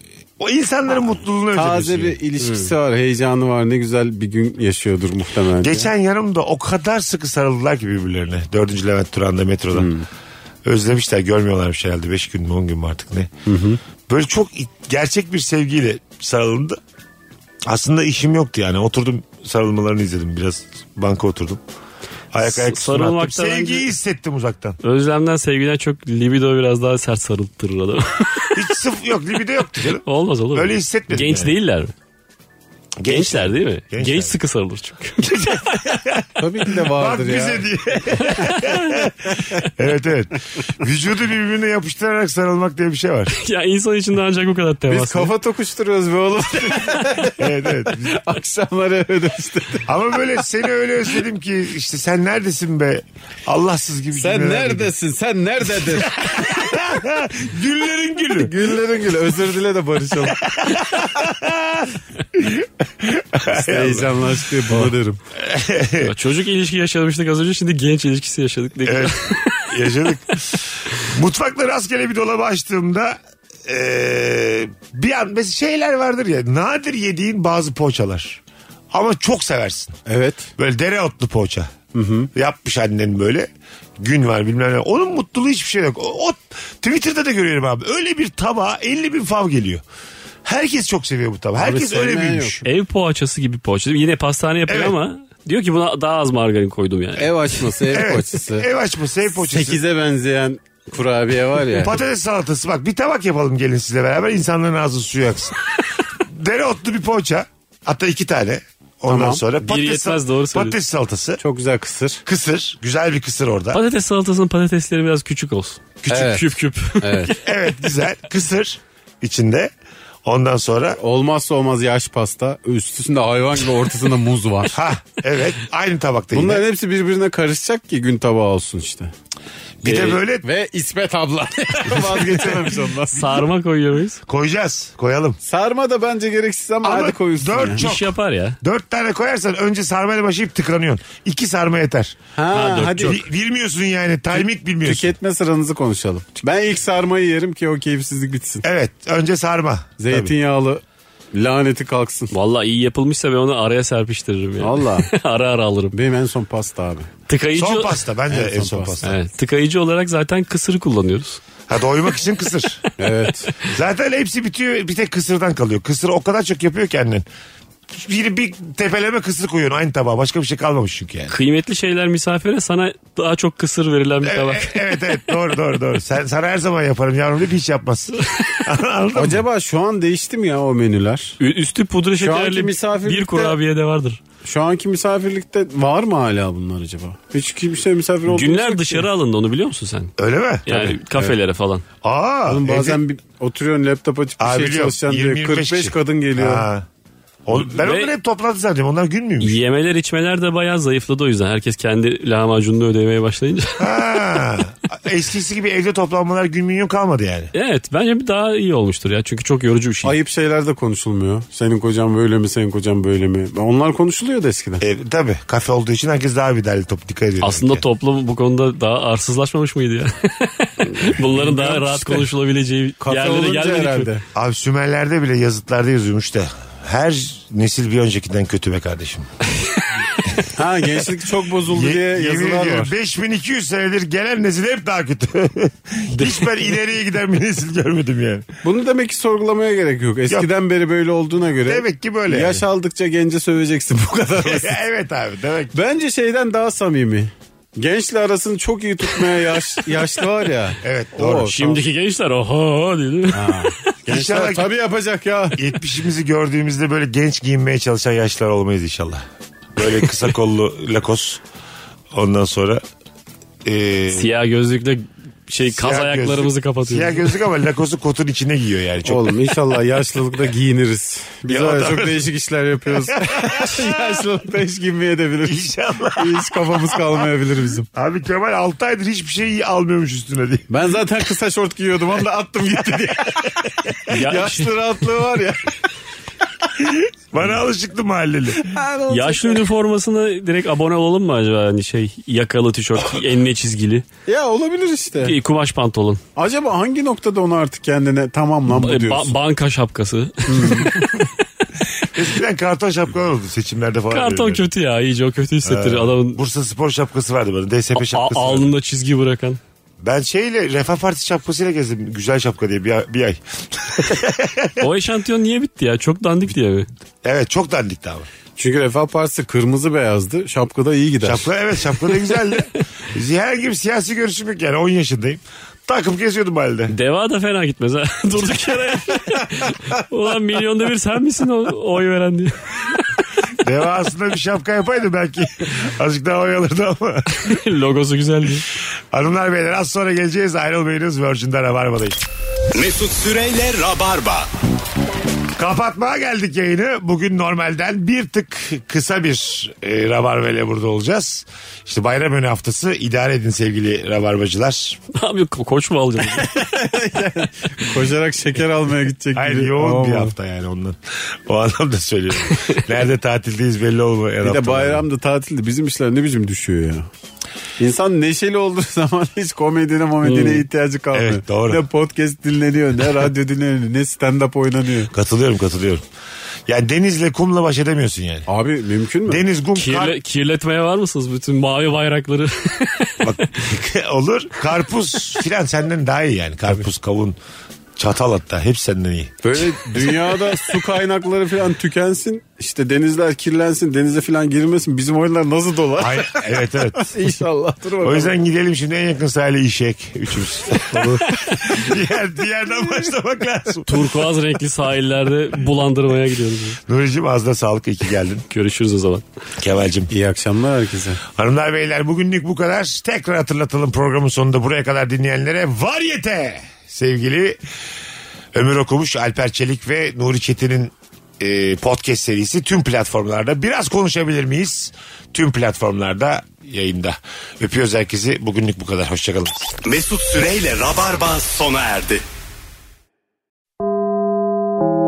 O insanların mutluluğunu özeniyorsun. Taze bir ilişkisi var, heyecanı var. Ne güzel bir gün yaşıyordur muhtemelen. Geçen yanımda o kadar sıkı sarıldılar ki birbirlerine. Dördüncü Levent Turan'da metroda. Hmm. Özlemişler görmüyorlarmış herhalde. Beş gün mü on gün mü artık ne. Böyle çok i- gerçek bir sevgiyle sarılındı. Aslında işim yoktu yani. Oturdum sarılmalarını izledim biraz. Banka oturdum. Ayak ayak üstüne attım. sarılmakta Sevgiyi bence- hissettim uzaktan. Özlemden sevgiden çok libido biraz daha sert sarıltırır adamı. Hiç sıfır yok libido yoktu canım. Olmaz olur mu? Öyle hissetmedim Genç yani. değiller mi? Gençler değil mi? Gençler. Genç sıkı sarılır çünkü. Tabii ki de Bak vardır ya. bize diye. evet evet. Vücudu birbirine yapıştırarak sarılmak diye bir şey var. ya insan içinde ancak bu kadar temas. Biz kafa tokuşturuyoruz be oğlum. Evet evet. Akşamları öyle işte. Ama böyle seni öyle özledim ki işte sen neredesin be? Allahsız gibi. Sen cümleler neredesin? Sen nerededir? dedim. Güllerin gülü. Güllerin gülü. Özür dile de barışalım. işte heyecanlaştı bulanırım. Ya Çocuk ilişki yaşamıştık az önce şimdi genç ilişkisi yaşadık. Ne güzel. Evet. Yaşadık. Mutfakta rastgele bir dolabı açtığımda eee, bir an mesela şeyler vardır ya nadir yediğin bazı poğaçalar. Ama çok seversin. Evet. Böyle dereotlu poğaça. Yapmış annen böyle. Gün var bilmem ne. Onun mutluluğu hiçbir şey yok. O, o- Twitter'da da görüyorum abi. Öyle bir tabağa 50 bin fav geliyor. Herkes çok seviyor bu tabağı. Herkes öyle sevmeyen büyümüş. Ev poğaçası gibi poğaça. değil mi? Yine pastane yapıyor Evet. ama diyor ki buna daha az margarin koydum yani. Ev açması, ev Evet. koçası. Ev açması, ev poğaçası. Sekize benzeyen kurabiye var ya. Patates salatası bak bir tabak yapalım gelin sizle beraber insanların ağzı suyu aksın. Dereotlu bir poğaça hatta iki tane ondan Tamam. sonra Bir patates, yetmez, doğru söylüyorsun. patates salatası Çok güzel kısır. kısır güzel bir kısır orada. Patates salatasının patatesleri biraz küçük olsun. Küçük Evet. küp küp. evet güzel kısır içinde ondan sonra Olmazsa olmaz yaş pasta. Üstüsünde hayvan gibi ortasında muz var. ha evet aynı tabakta yine. Bunların hepsi birbirine karışacak ki gün tabağı olsun işte. Bir Ee, de böyle Ve İsmet abla. Vazgeçememiş ondan. Sarma koyuyor muyuz? koyacağız koyalım. Sarma da bence gereksiz ama, Ama hadi koyulsun. dört ya. çok- İş yapar ya. Dört tane koyarsan önce sarmayla başlayıp tıkanıyorsun. İki sarma yeter. Ha, dört hadi çok. Bi- bilmiyorsun yani timing bilmiyorsun. tüketme sıranızı konuşalım. Ben ilk sarmayı yerim ki o keyifsizlik bitsin. Evet önce sarma. Zeytinyağlı laneti kalksın. Vallahi iyi yapılmışsa ben onu araya serpiştiririm yani. Valla. ara ara alırım. Benim en son pasta abi. Tıkayıcı Son pasta bence Evet, en son son pasta. pasta. Evet, tıkayıcı olarak zaten kısırı kullanıyoruz. Ha doymak için kısır. Evet. Zaten hepsi bitiyor bir tek kısırdan kalıyor. Kısır o kadar çok yapıyor ki annen. Bir, bir tepeleme kısır koyuyorsun aynı tabağa. Başka bir şey kalmamış çünkü yani. Kıymetli şeyler misafire sana daha çok kısır verilen bir Evet, e, tabak. evet evet doğru doğru doğru. Sen, sana her zaman yaparım yavrum deyip hiç yapmazsın. Anladın mı? Acaba şu an değişti mi ya o menüler? Ü- Üstü pudra anki şekerli misafirlikte- bir kurabiye de vardır. Şu anki misafirlikte var mı hala bunlar acaba? Hiç kimse misafir oldu. Günler dışarı alındı onu biliyor musun sen? Öyle mi? Yani kafelere falan. Aa. Oğlum evde- bazen bir oturuyorsun laptop açıp bir Aa, şey biliyorum. çalışacaksın diye 20-25 45 kişi. kadın geliyor. Ha. O- ben Ve- onları hep toplantı zannediyorum. Onlar gün müymüş? Yemeler içmeler de bayağı zayıfladı o yüzden. Herkes kendi lahmacununu ödemeye başlayınca. Ha. Eskisi gibi evde toplanmalar gün müyüm kalmadı yani. evet bence bir daha iyi olmuştur ya. Çünkü çok yorucu bir şey. Ayıp şeyler de konuşulmuyor. Senin kocan böyle mi, senin kocan böyle mi? Onlar konuşuluyordu eskiden. E, tabii kafe olduğu için herkes daha bir derli top dikkat ediyor. Aslında Yani. toplum bu konuda daha arsızlaşmamış mıydı ya? Bunların daha Bilmiyorum rahat işte. konuşulabileceği Kafe yerlere olunca gelmedik herhalde. mi? Abi Sümerler'de bile yazıtlarda yazıyormuş da. Her nesil bir öncekinden kötü be kardeşim. Ha gençlik çok bozuldu Ye- diye yemin yazılar ediyorum var. 5200 senedir gelen nesil hep daha kötü. Hiç ben ileriye giden bir nesil görmedim yani. Bunu demek ki sorgulamaya gerek yok. Eskiden beri böyle olduğuna göre. Demek ki böyle Yaş aldıkça gence söveceksin bu kadar basit. evet abi demek ki. Bence şeyden daha samimi. Gençle arasını çok iyi tutmaya yaş, yaşlı var ya. Evet, doğru. Şimdiki gençler oho dedi. Gençler İnşallah- tabii yapacak ya. 70'imizi gördüğümüzde böyle genç giyinmeye çalışan yaşlar olmayız inşallah. Böyle kısa kollu lakos. Ondan sonra e, Siyah gözlükle şey kaz siyah ayaklarımızı gözlük- kapatıyor. Siyah gözlük ama lakosu kotun içine giyiyor yani. Çok Oğlum inşallah yaşlılıkta giyiniriz. Biz Ya var ya adam- çok değişik işler yapıyoruz. yaşlılıkta hiç giyinmeyebiliriz. İnşallah. Hiç kafamız kalmayabilir bizim. Abi Kemal 6 aydır hiçbir şey almıyormuş üstüne diye. Ben zaten kısa şort giyiyordum onu da attım gitti diye. Ya- Yaşlı rahatlığı var ya. Bana alışıktı mahalleli. yaşlı üniformasına direkt abone olalım mı acaba? Hani şey yakalı tişört, enine çizgili, Ya olabilir işte. bir kumaş pantolon, Acaba hangi noktada onu artık kendine tamam lan bu E, ba- diyorsun? banka şapkası. Eskiden karton şapkalar oldu seçimlerde falan. Karton verirler. kötü ya iyice o kötü hissettirir adamın Bursa spor şapkası vardı bana. DSP a- şapkası vardı. alnında çizgi bırakan. Ben şeyle Refah Partisi şapkasıyla gezdim. Güzel şapka diye bir, ay- bir ay. O eşantiyon niye bitti ya? Çok dandik diye mi? Evet çok dandikti ama. Çünkü Refah Partisi kırmızı beyazdı. Şapkada iyi gider. Şapka evet şapka da güzeldi. Her gibi siyasi görüşüm yok yani 10 yaşındayım. Takıp geziyordum halde. Deva da fena gitmez ha. Durduk yere. Ulan milyonda bir sen misin o, oy veren diye. Deva aslında bir şapka yapaydı belki. Azıcık daha oyalırdı ama. Logosu güzel diye. Hanımlar beyler az sonra geleceğiz. Ayrılmayınız Virgin'de Rabarba'dayız. Mesut Süreyle Rabarba. Kapatmaya geldik yayını. Bugün normalden bir tık kısa bir e, Rabarba'yla burada olacağız. İşte bayram önü haftası idare edin sevgili Rabarbacılar. Abi ko- koç mu alacağız? Koşarak şeker almaya gidecek Hayır gibi. yoğun Ama bir hafta yani ondan. O anlamda söylüyorum. Nerede tatildeyiz belli olmuyor. her Bir de hafta. bayramda tatilde bizim işler ne biçim düşüyor ya. İnsan neşeli olduğu zaman hiç komedine momedine ihtiyacı kalmıyor. Evet, doğru. Ne podcast dinleniyor ne radyo dinleniyor ne stand-up oynanıyor. Katılıyorum katılıyorum. Ya denizle kumla baş edemiyorsun yani. Abi mümkün mü? Deniz, kum, kar... Kirle, kirletmeye var mısınız bütün mavi bayrakları? Bak, olur. Karpuz filan senden daha iyi yani. Karpuz, kavun, çatal hatta hepsi senden iyi. Böyle dünyada su kaynakları falan tükensin. işte denizler kirlensin denize falan girmesin. Bizim oyunlar nasıl dolar? Ay, evet evet. İnşallah. Dur bakalım. O yüzden gidelim şimdi en yakın sahile işek. Üçümüz. diğer, diğerden başlamak lazım. Turkuaz renkli sahillerde bulandırmaya gidiyoruz. Nuri'cim ağzına sağlık. iyi ki geldin. Görüşürüz o zaman. Kemal'cim. İyi akşamlar herkese. Hanımlar beyler bugünlük bu kadar. Tekrar hatırlatalım programın sonunda buraya kadar dinleyenlere. Varyete sevgili Ömür Okumuş, Alper Çelik ve Nuri Çetin'in e, podcast serisi tüm platformlarda. Biraz konuşabilir miyiz? Tüm platformlarda yayında. Öpüyoruz herkesi. Bugünlük bu kadar. Hoşçakalın. Mesut Süreyle Rabarba sona erdi.